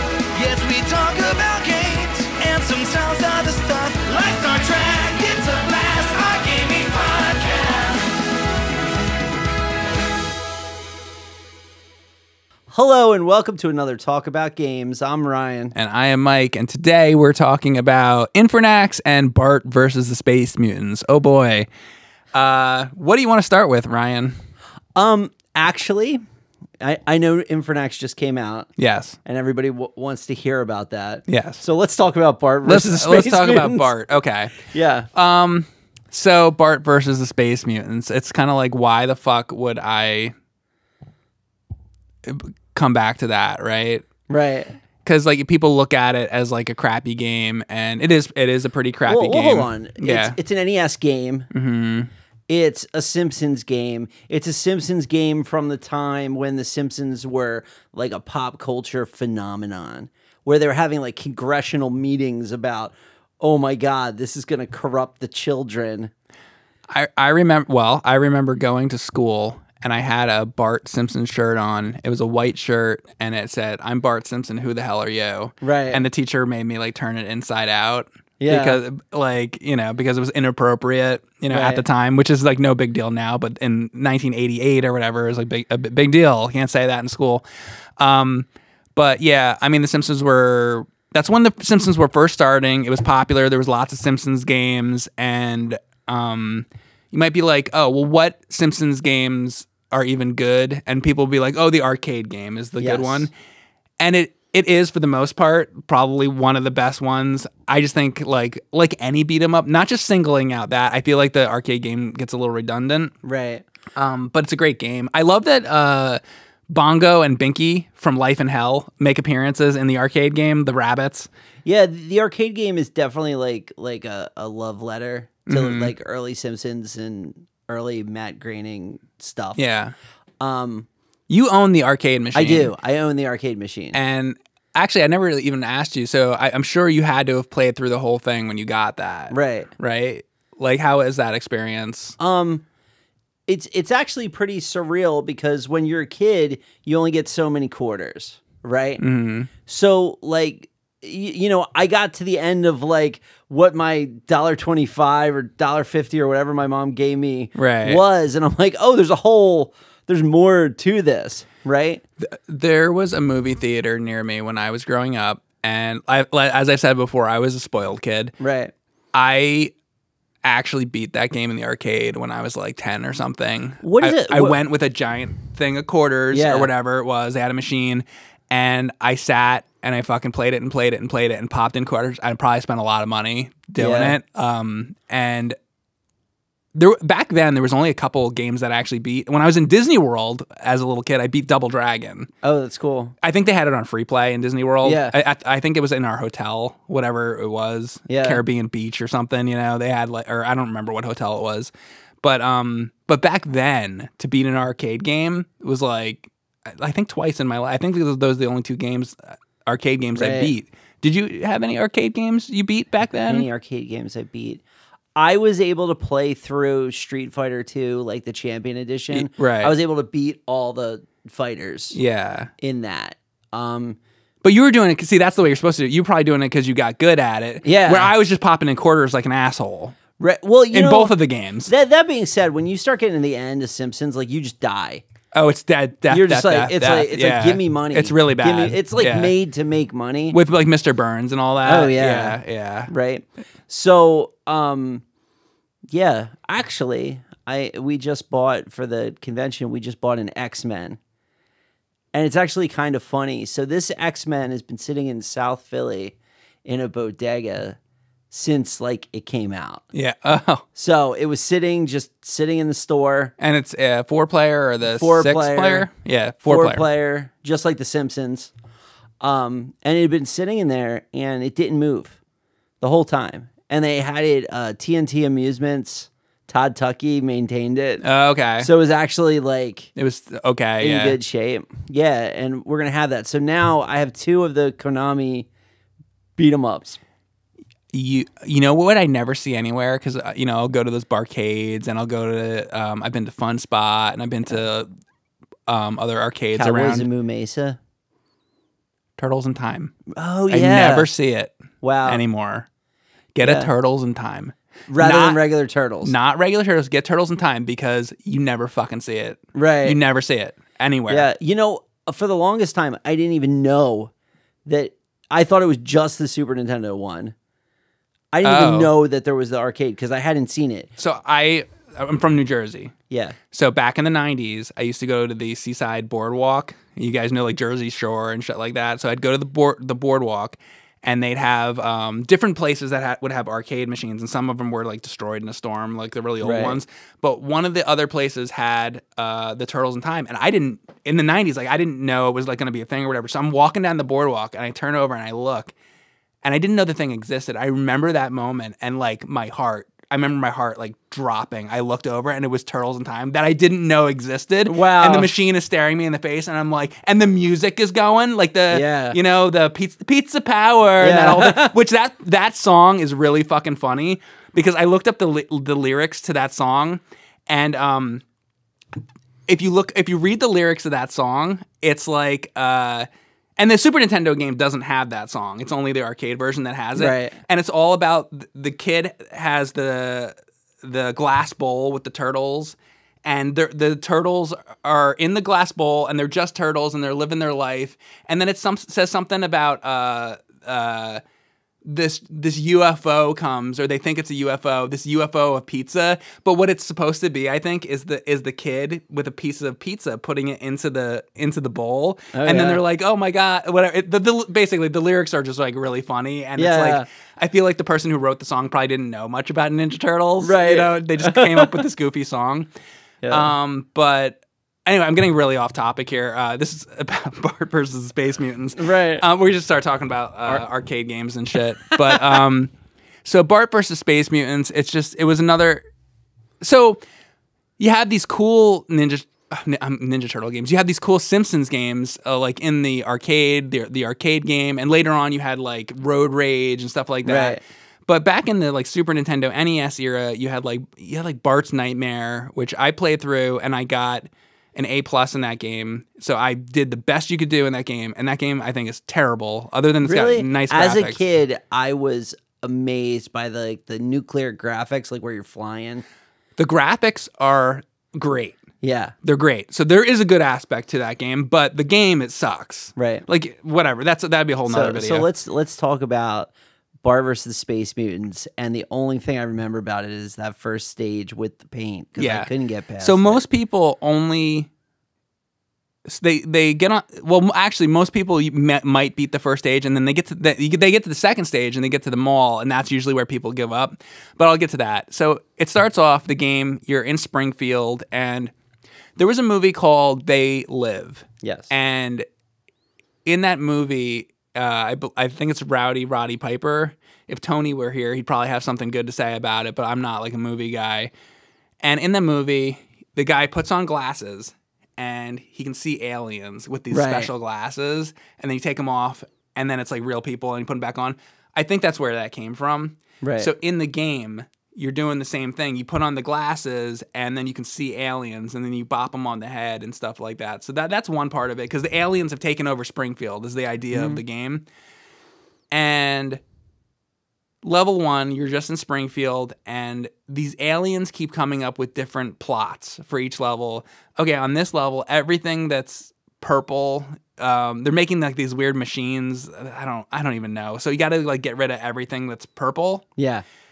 Yes, we talk about games and sometimes other stuff like Star Trek. It's a blast, our gaming podcast. Hello and welcome to another Talk About Games. I'm Ryan. And I am Mike, and today we're talking about Infernax and Bart versus the Space Mutants. Oh boy. Uh, what do you want to start with, Ryan? Um, actually, I, I know Infernax just came out Yes. and everybody w- wants to hear about that. Yes. So let's talk about Bart Let's, versus the let's Space talk about Bart. Okay. Yeah. Um, so Bart versus the Space Mutants. It's kind of like, why the fuck would I come back to that, right? right. Because like people look at it as like a crappy game, and it is. It is a pretty crappy Well, game. hold on. Yeah. It's, it's an NES game. Mm-hmm. It's a Simpsons game. It's a Simpsons game from the time when the Simpsons were like a pop culture phenomenon, where they were having like congressional meetings about, oh my God, this is going to corrupt the children. I, I remember well, I remember going to school and I had a Bart Simpson shirt on. It was a white shirt and it said, I'm Bart Simpson, who the hell are you? Right. And the teacher made me like turn it inside out. Yeah. Because like, you know, because it was inappropriate, you know, Right. at the time, which is like no big deal now, but in 1988 or whatever, it was like big, a big deal. Can't say that in school. Um, but yeah, I mean, The Simpsons were. That's when The Simpsons were first starting. It was popular. There was lots of Simpsons games, and um, you might be like, "Oh, well, what Simpsons games are even good?" And people will be like, "Oh, the arcade game is the Yes. good one," and it it is for the most part probably one of the best ones. I just think like like any beat 'em up, not just singling out that. I feel like the arcade game gets a little redundant. Right. Um, but it's a great game. I love that uh, Bongo and Binky from Life in Hell make appearances in the arcade game, The Rabbits. Yeah, the arcade game is definitely like like a, a love letter to Mm-hmm. like early Simpsons and early Matt Groening stuff. Yeah. Um, You own the arcade machine. I do. I own the arcade machine. And actually, I never really even asked you. So I, I'm sure you had to have played through the whole thing when you got that. right. Right? Like, how is that experience? Um, it's it's actually pretty surreal because when you're a kid, you only get so many quarters, right? hmm So like, you know, I got to the end of like what my dollar twenty five or dollar fifty or whatever my mom gave me Right. was, and I'm like, oh, there's a whole, there's more to this, right? There was a movie theater near me when I was growing up. And I, as I've said before, I was a spoiled kid. Right. I actually beat that game in the arcade when I was like 10 or something. What is I, it? I What- went with a giant thing of quarters Yeah. or whatever it was. They had a machine and I sat and I fucking played it and played it and played it and popped in quarters. I probably spent a lot of money doing Yeah. it. Um, and there back then there was only a couple games that I actually beat. When I was in Disney World as a little kid, I beat Double Dragon. Oh, that's cool. I think they had it on free play in Disney World. Yeah. I, I, I think it was in our hotel, whatever it was, Yeah. Caribbean Beach or something. You know, they had like, or I don't remember what hotel it was, but um, but back then to beat an arcade game was like, I- think twice in my life. I think those those are the only two games, arcade games I beat. Did you have any arcade games you beat back then? Any arcade games I beat. I was able to play through Street Fighter 2, like the Champion Edition. right. I was able to beat all the fighters yeah, in that. Um, but you were doing it. See, that's the way you're supposed to do. it. You're probably doing it because you got good at it. Yeah. Where I was just popping in quarters like an asshole re- well, you in know, both of the games. that that being said, when you start getting to the end of Simpsons, like you just die. Oh, it's dead. Death, You're just like it's like it's Yeah. like give me money. It's really Give me- bad. it's like Yeah. made to make money. with like Mr. Burns and all that. Oh, yeah. yeah, yeah. right? So, um, yeah, actually, I we just bought for the convention. We just bought an X Men, and it's actually kind of funny. So this X Men has been sitting in South Philly in a bodega since like it came out. Yeah. Oh, So it was sitting just sitting in the store, and it's uh, four player or the Four six player. player. Yeah, four, four player. player, just like The Simpsons. Um, and it had been sitting in there, and it didn't move the whole time. And they had it uh, TNT Amusements. Todd Tucky maintained it, Oh, okay. so it was actually like it was okay. in yeah. good shape. Yeah, and we're gonna have that. So now I have two of the Konami beat 'em ups. You you know what I never see anywhere because you know I'll go to those barcades and I'll go to um, I've been to Fun Spot and I've been to um, other arcades Cowboys around Moo Mesa. Turtles in Time. Oh yeah. I never see it Wow. anymore. Get Yeah. a Turtles in Time. Rather not- than regular turtles. Not regular turtles. Get turtles in time because you never fucking see it. Right. You never see it anywhere. Yeah, you know, for the longest time, I didn't even know that. I thought it was just the Super Nintendo one. I didn't Oh. even know that there was the arcade because I hadn't seen it. So I I'm from New Jersey. Yeah, So back in the '90s, I used to go to the Seaside Boardwalk. You guys know like Jersey Shore and shit like that. So I'd go to the board the boardwalk, and they'd have um, different places that ha- would have arcade machines, and some of them were like destroyed in a storm, like the really old Right. ones. But one of the other places had uh, the Turtles in Time, and I didn't in the '90s. Like I didn't know it was like going to be a thing or whatever. So I'm walking down the boardwalk, and I turn over and I look, and I didn't know the thing existed. I remember that moment, and like my heart. I remember my heart like dropping. I looked over and it was Turtles in Time that I didn't know existed. Wow. And the machine is staring me in the face, and I'm like, and the music is going, like the, Yeah. you know, the pizza, pizza power, and that Yeah. whole which that that song is really fucking funny because I looked up the li- the lyrics to that song, and um, if you look, if you read the lyrics of that song, it's like, uh, and the Super Nintendo game doesn't have that song. It's only the arcade version that has it, Right. and it's all about the kid has the the glass bowl with the turtles and the the turtles are in the glass bowl and they're just turtles and they're living their life and then it some, says something about uh uh this this UFO comes or they think it's a UFO this UFO of pizza but what it's supposed to be I think is the is the kid with a piece of pizza putting it into the into the bowl and then they're like oh my god whatever it, the, the, basically the lyrics are just like really funny and Yeah. it's like I feel like the person who wrote the song probably didn't know much about Ninja Turtles. Right. You know, they just came up with this goofy song. Yeah. Um, but anyway, I'm getting really off topic here. Uh, this is about Bart versus Space Mutants. Right. Um, we just start talking about uh, arcade games and shit. But um, so Bart versus Space Mutants, it's just it was another. So you have these cool ninja uh, um, Ninja Turtle games. You had these cool Simpsons games, uh, like in the arcade, the the arcade game, and later on you had like Road Rage and stuff like that. Right. But back in the like Super Nintendo NES era, you had like you had like Bart's Nightmare, which I played through, and I got an A plus in that game. So I did the best you could do in that game, and that game I think is terrible. Other than it's really, got nice as graphics. a kid, I was amazed by the like the nuclear graphics, like where you're flying. the graphics are great. Yeah, They're great. So there is a good aspect to that game, but the game it sucks. Right. Like whatever. That's that'd be a whole nother so, video. so let's let's talk about Bart versus the Space Mutants, and the only thing I remember about it is that first stage with the paint because yeah. I couldn't get past. So it. most people only they they get on. Well, actually, most people might beat the first stage, and then they get to the, they get to the second stage, and they get to the mall, and that's usually where people give up. But I'll get to that. So it starts off the game. You're in Springfield, and there was a movie called They Live. yes, And in that movie, uh, I, I think it's Rowdy Roddy Piper. If Tony were here, he'd probably have something good to say about it, but I'm not like a movie guy. And in the movie, the guy puts on glasses and he can see aliens with these Right. special glasses. And then you take them off, and then it's like real people, and you put them back on. I think that's where that came from. Right. So in the game, you're doing the same thing. You put on the glasses, and then you can see aliens, and then you bop them on the head and stuff like that. So that that's one part of it because the aliens have taken over Springfield. Is the idea of the game, and level one, you're just in Springfield, and these aliens keep coming up with different plots for each level. Okay, on this level, everything that's purple, um, they're making like these weird machines. I don't, I don't even know. So you got to like get rid of everything that's purple. yeah,